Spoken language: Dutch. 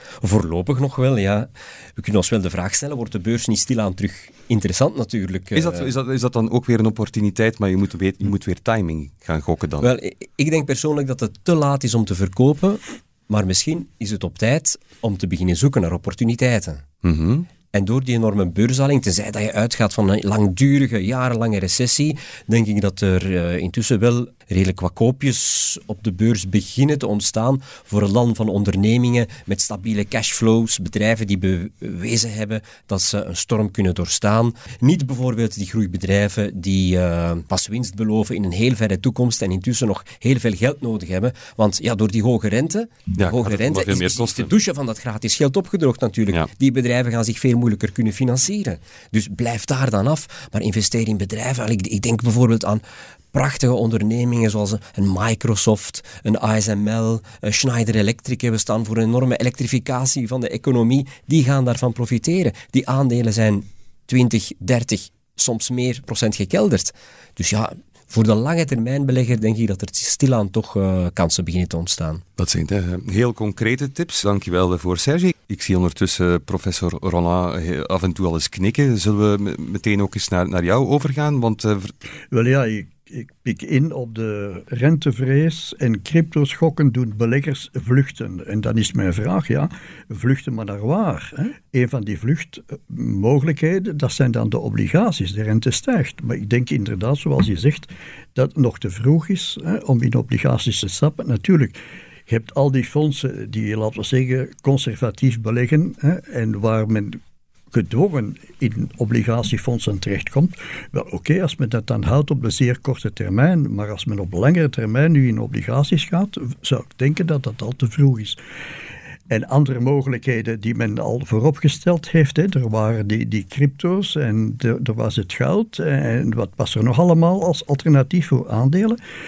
Voorlopig nog wel, ja. We kunnen ons wel de vraag stellen, wordt de beurs niet stilaan terug interessant natuurlijk? Is dat, is dat, is dat dan ook weer een opportuniteit, maar je moet, weer, je moet weer timing gaan gokken dan? Wel, ik denk persoonlijk dat het te laat is om te verkopen, maar misschien is het op tijd om te beginnen zoeken naar opportuniteiten. Mm en door die enorme beursdaling, tenzij dat je uitgaat van een langdurige, jarenlange recessie, denk ik dat er uh, intussen wel redelijk wat koopjes op de beurs beginnen te ontstaan voor een land van ondernemingen met stabiele cashflows, bedrijven die bewezen hebben dat ze een storm kunnen doorstaan. Niet bijvoorbeeld die groeibedrijven die uh, pas winst beloven in een heel verre toekomst en intussen nog heel veel geld nodig hebben. Want ja, door die hoge rente, ja, hoge rente is, is, de douche van dat gratis geld opgedroogd natuurlijk. Die bedrijven gaan zich veel moeilijker kunnen financieren. Dus blijf daar dan af, maar investeer in bedrijven. Ik, ik denk bijvoorbeeld aan prachtige ondernemingen zoals een Microsoft, een ASML, een Schneider Electric. We staan voor een enorme elektrificatie van de economie. Die gaan daarvan profiteren. Die aandelen zijn 20, 30, soms meer procent gekelderd. Dus ja, voor de lange termijn belegger denk ik dat er stilaan toch uh, kansen beginnen te ontstaan. Dat zijn de heel concrete tips. Dankjewel voor Sergi. Ik zie ondertussen professor Roland af en toe al eens knikken. Zullen we meteen ook eens naar, naar jou overgaan? Want, uh, Wel ja, ik ik pik in op de rentevrees en cryptoschokken doen beleggers vluchten. En dan is mijn vraag, ja, vluchten maar naar waar? Hè? Een van die vluchtmogelijkheden, dat zijn dan de obligaties. De rente stijgt. Maar ik denk inderdaad, zoals je zegt, dat het nog te vroeg is hè, om in obligaties te stappen. Natuurlijk, je hebt al die fondsen die, laten we zeggen, conservatief beleggen hè, en waar men gedwongen in obligatiefondsen terechtkomt. Wel, oké, als men dat dan houdt op de zeer korte termijn, maar als men op langere termijn nu in obligaties gaat, zou ik denken dat dat al te vroeg is. En andere mogelijkheden die men al vooropgesteld heeft. Hè. Er waren die, die crypto's en er was het goud. En wat was er nog allemaal als alternatief voor aandelen?